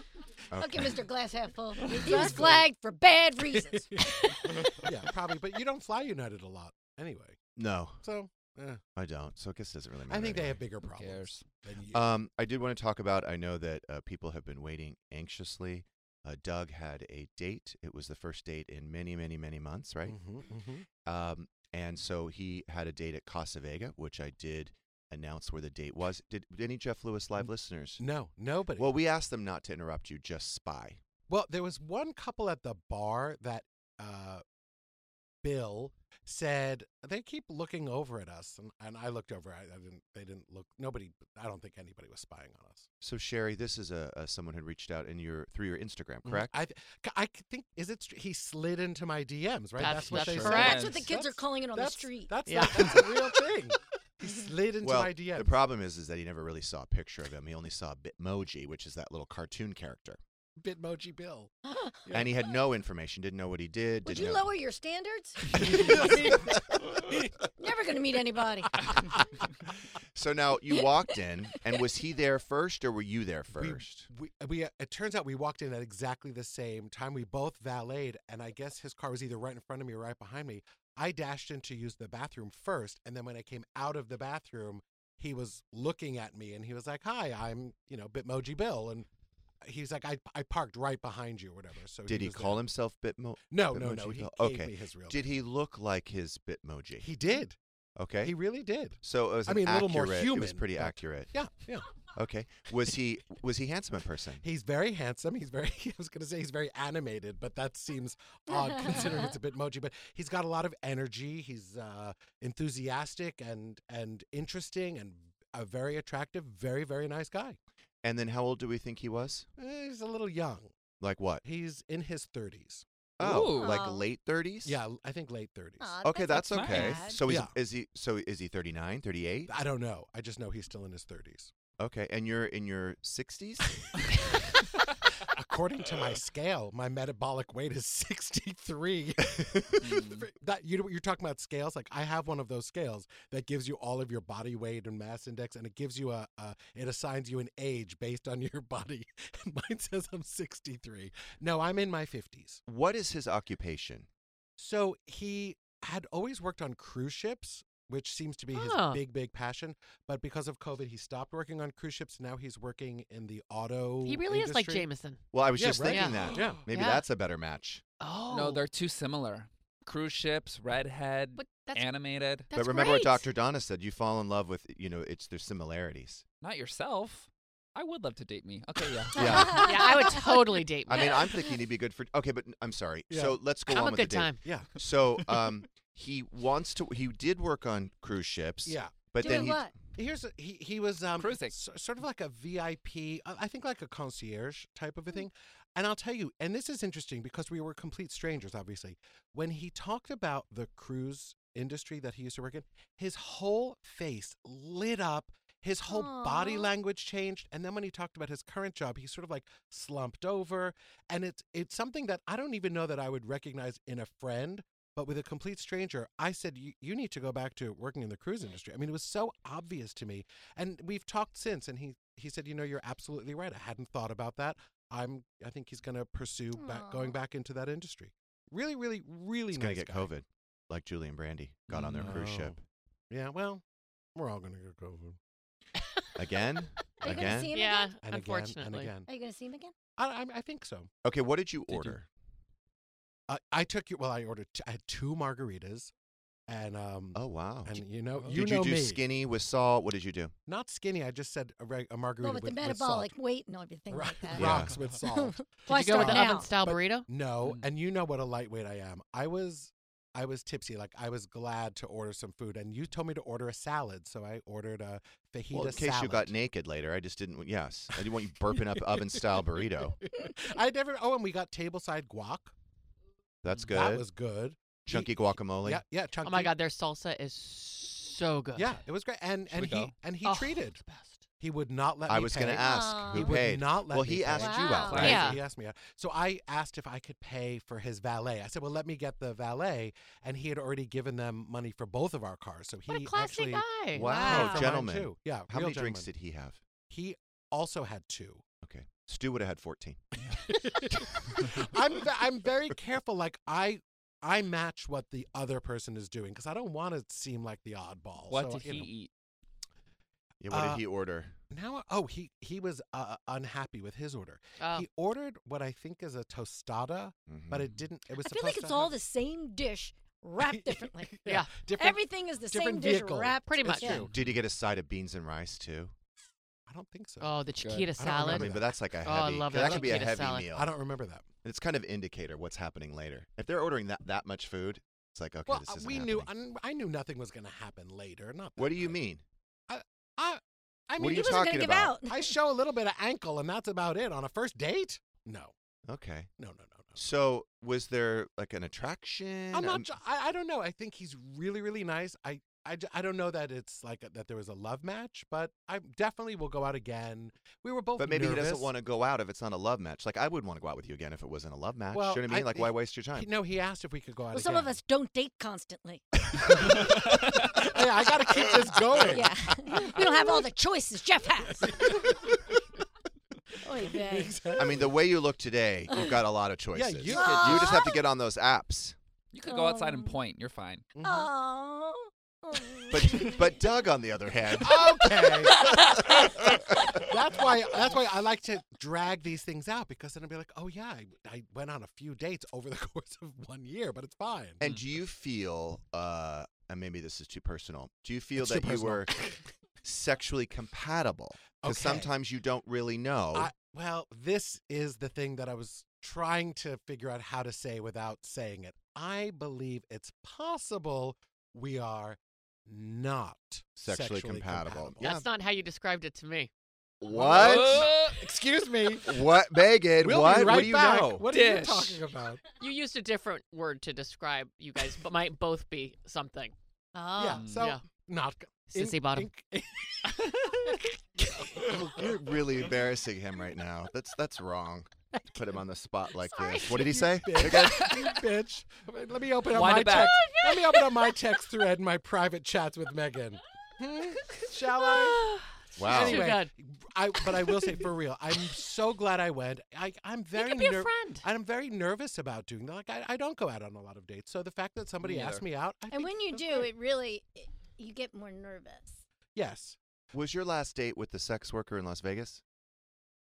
Okay, Mr. Glass half full. He was flagged for bad reasons. yeah, probably. But you don't fly United a lot anyway. No, So eh, I don't. So I guess it doesn't really matter. I think they anyway. have bigger problems cares? than you. Um, I did want to talk about. I know that uh, people have been waiting anxiously. Uh, Doug had a date. It was the first date in many, many, many months, right? Mhm, mhm. Um, and so he had a date at Casa Vega, which I did announce where the date was. Did, did any Jeff Lewis live listeners? No, nobody. Well, we asked them not to interrupt you, just spy. Well, there was one couple at the bar that uh, Bill said they keep looking over at us, and, and I looked over. I, I didn't. They didn't look. Nobody. I don't think anybody was spying on us. So Sherry, this is a, a someone who reached out in your through your Instagram, Mhm. correct? I, th- c- I c- think is it str- he slid into my DMs, right? That's- what that's they correct. said. That's what the kids are calling it on the that's- street. That's Yeah. the- that's a real thing. He slid into well, my DMs. the problem is, is that he never really saw a picture of him. He only saw Bitmoji, which is that little cartoon character, Bitmoji Bill. and he had no information. Didn't know what he did. Would didn't you know- lower your standards? Never going to meet anybody. So now you walked in, and was he there first, or were you there We- first? We, we, uh it turns out we walked in at exactly the same time. We both valeted, and I guess his car was either right in front of me or right behind me. I dashed in to use the bathroom first, and then when I came out of the bathroom, he was looking at me, and he was like, "Hi, I'm you know Bitmoji Bill," and he's like, "I I parked right behind you, or whatever." So Did he, was call there. himself Bitmo? No, no, Bitmoji no, he Bill? gave okay. me his real did he look like his Bitmoji? He did. okay. He really did. so it was I an mean, a little accurate. more It was human, pretty but- accurate. Yeah, yeah. Okay. Was he was he handsome in person? He's very handsome. He's very. I was going to say he's very animated, but that seems odd considering it's a bit moji. But he's got a lot of energy. He's uh, enthusiastic and and interesting and a very attractive, very very nice guy. And then how old do we think he was? Eh, He's a little young. Like what? He's in his thirties. Oh, Ooh. like Oh. late thirties. Yeah, I think late thirties. Aw, Okay, that's, that's not okay. bad. So is, Yeah. is he so is he 39, 38? I don't know. I just know he's still in his thirties, Okay, and you're in your 60s? according to my scale. My metabolic weight is sixty three. Mm. that you know what you're talking about scales like i have one of those scales that gives you all of your body weight and mass index and it gives you a, a it assigns you an age based on your body and mine says i'm 63 no i'm in my 50s what is his occupation? so he had always worked on cruise ships which seems to be his Oh. big big passion but because of covid he stopped working on cruise ships now he's working in the auto He really is like industry. Jameson. Well, I was Yeah, just right. thinking Yeah. that. Yeah. Maybe Yeah. that's a better match. Oh. No, they're too similar. Cruise ships, redhead, But that's- animated. That's but remember great. what Dr. Donna said, you fall in love with, you know, it's their similarities. Not yourself. I would love to date me. Okay, yeah. Yeah. yeah, I would totally date. I me. mean, I'm thinking he'd be good for Okay, but n- I'm sorry. Yeah. So, let's go I'm on a with good the date. time. yeah So, um he wants to he did work on cruise ships. yeah But Doing then he what? Here's a, he he was um Cruising. s- sort of like a VIP, uh, I think like a concierge type of a thing. And I'll tell you, and this is interesting because we were complete strangers, obviously. When he talked about the cruise industry that he used to work in, his whole face lit up. His whole body Aw. language changed, and then when he talked about his current job, he sort of like slumped over, and it's it's something that I don't even know that I would recognize in a friend, but with a complete stranger, I said, you, you need to go back to working in the cruise industry. I mean, it was so obvious to me. And we've talked since, and he, he said, You know, you're absolutely right. I hadn't thought about that. I'm, I think he's going to pursue ba- going Aw. back into that industry. Really, really, really he's nice going to get guy. COVID like Julie and Brandy got on their cruise ship. Yeah, well, we're all going to get COVID. Again? Are you going to again? see him yeah, again? And unfortunately. Again, and Are again. you going to see him again? I, I, I think so. Okay, what did you Did you- order? I I took you, well, I ordered, t- I had two margaritas And um, Oh wow. and Did- you know, you Did know you do me. skinny with salt? What did you do? Not skinny. I just said a, reg- a margarita Well, with the with metabolic salt. weight and everything Ro- like that. Yeah. Rocks with salt. Well, I Did you go with start an now. oven style But burrito? No, Mm. and you know what a lightweight I am. I was I was tipsy, like I was glad to order some food, and you told me to order a salad, so I ordered a fajita well, in case salad. you got naked later, I just didn't. Yes, I didn't want you burping up oven style burrito. I never. Oh, and we got tableside guac. That's good. That was good. Chunky He- guacamole. Yeah, yeah. Chunky. Oh my God, their salsa is so good. Yeah, it was great. And Should and we he go? and he Oh, treated. it's the best. uh, He would not let. I me was pay. going to ask Aw. who He paid. would not let well, me he pay. asked you Wow. out, right? Yeah. He asked me. out. So I asked if I could pay for his valet. I said, "Well, let me get the valet," and he had already given them money for both of our cars. So he What a classy actually guy. Wow, Oh, paid for mine gentlemen. too. Yeah, How real many drinks gentleman. did he have? He also had two. Okay, Stu would have had fourteen. I'm ve- I'm very careful. Like I I match what the other person is doing because I don't want to seem like the oddball. What So, did you he know. eat? Yeah, what Uh, did he order? Now, oh, he he was uh, unhappy with his order. Oh. He ordered what I think is a tostada, but Mm-hmm. it didn't. It was. I feel supposed like to it's all have- the same dish wrapped differently. Yeah. different. Everything is the same different dish vehicle. wrapped. Pretty It's much. yeah. true. Did he get a side of beans and rice too? I don't think so. Oh, the Good. chiquita I don't remember I salad. mean, that. but that's like a Oh, heavy. I love that that could be a potato heavy salad. meal. I don't remember that. It's kind of indicator what's happening later. If they're ordering that that much food, it's like okay, well, this uh, isn't we knew. happening. I, I knew nothing was going to happen later. Not. What that do you night. mean? I, I What mean, are you He wasn't talking gonna give about? out. I show a little bit of ankle, and that's about it on a first date. No, Okay. no, no, no, no. So was there like an attraction? I'm Um, not. ju- I, I don't know. I think he's really, really nice. I, I, ju- I don't know that it's like that there was a love match, but I definitely will go out again. We were both. But maybe he nervous. doesn't want to go out if it's not a love match. Like I would want to go out with you again if it wasn't a love match. Well, Do you know what I mean? like why waste your he- time? no, he asked if we could go out. Well, some of again. us don't date constantly. yeah, I got to keep this going. yeah. we don't have all the choices Jeff has. Oy vey. I mean, the way you look today, you've got a lot of choices. you Ah! you just have to get on those apps. You could go outside and Um, point. You're fine. Aw. But but Doug, on the other hand, Ah! Okay. that's why. That's why I like to drag these things out because then I'll be like, oh yeah, I, I went on a few dates over the course of one year, but it's fine. and do you feel? uh and maybe this is too personal. Do you feel It's too that you personal. were sexually compatible? Because Okay. sometimes you don't really know. I, well, this is the thing that I was trying to figure out how to say without saying it. I believe it's possible we are not Sexually compatible. Yeah. That's not how you described it to me. what? Oh, Excuse me. What, Megan? We'll what? be right what do you back. know? What are you Dish. talking about? You used a different word to describe you guys, but might both be something. Oh. yeah. So Um, yeah. not in- Sissy bottom. in- You're really embarrassing him right now. That's that's wrong. Put him on the spot like Sorry. this. What did he You say? bitch. you bitch. Let me open up Wind my it back. text. Let me open up my text thread and my private chats with Megan. Hmm? Shall I? Wow. Too Anyway, good. I but I will say for real, I'm so glad I went. I I'm very could be a ner- friend. I'm very nervous about doing that. Like I, I don't go out on a lot of dates, so the fact that somebody Me asked neither. me out, I And think when you that's do, great. it really, it, you get more nervous. yes, Was your last date with the sex worker in Las Vegas?